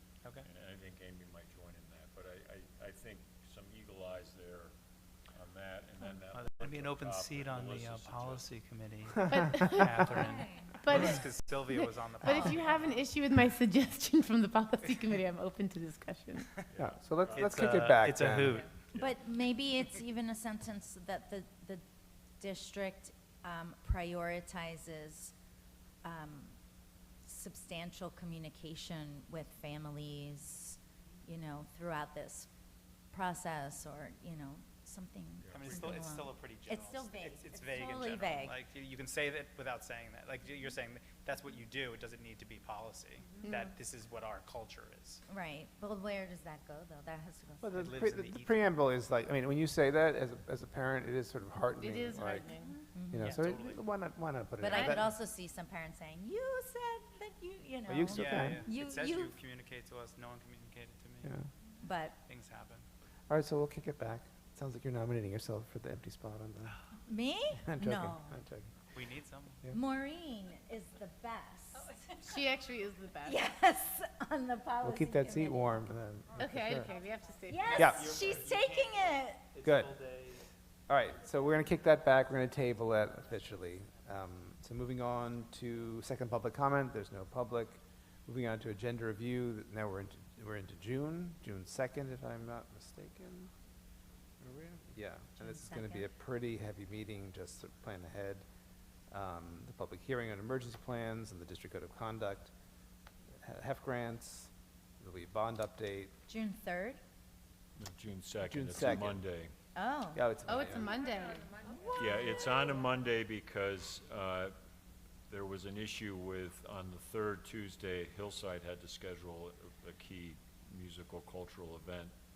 Okay. and I think Amy might join in that, but I, I, I think some eagle eyes there on that, and then that. There'd be an open laptop seat that on the Melissa uh, suggested. policy committee, Catherine. But, Because Sylvia was on the but if policy. you have an issue with my suggestion from the policy committee, I'm open to discussion. yeah, so let's, let's It's kick it a- back It's a then. hoot. But maybe it's even a sentence that the, the district um, prioritizes um, substantial communication with families, you know, throughout this process, or, you know, something. I mean, it's still, it's along. still a pretty general. It's still st- vague. It's vague in totally general. vague. Like, you- you can say that without saying that. Like, you- you're saying, that that's what you do, it doesn't need to be policy. Mm-hmm. That this is what our culture is. Right, but where does that go, though? That has to go. Well, the It lives pre- in the the ether. preamble is like, I mean, when you say that, as, a- as a parent, it is sort of heartening. It is like, heartening. You know, Yeah, so it- totally. why not, why not put it? But in? I could That- also see some parents saying, you said that you, you know. Well, you still- Yeah, Okay. yeah. You- It says you- you communicate to us, no one communicated to yeah. me. But, Things happen. All right, so we'll kick it back. Sounds like you're nominating yourself for the empty spot on the, me? I'm joking, No. I'm joking. We need someone. Maureen is the best. She actually is the best. Yes, on the policy. We'll keep that seat committee. warm then. for Okay, sure. okay, we have to save. Yeah. Yes, she's taking it. Good. All right, so we're going to kick that back, we're going to table it officially. Um, So moving on to second public comment, there's no public. Moving on to agenda review, th- now we're into, we're into June, June 2nd, if I'm not mistaken. Are we? Yeah, and this is June going to be a 2nd. pretty heavy meeting, just to plan ahead. Um, The public hearing on emergency plans and the district code of conduct, he- HEF grants, there'll be a bond update. June third? June June second, it's a 2nd. Monday. Oh, Oh, it's Oh, it's a Monday. Monday. Yeah, it's on a Monday because, uh, there was an issue with, on the third Tuesday, Hillside had to schedule a- a key musical cultural event.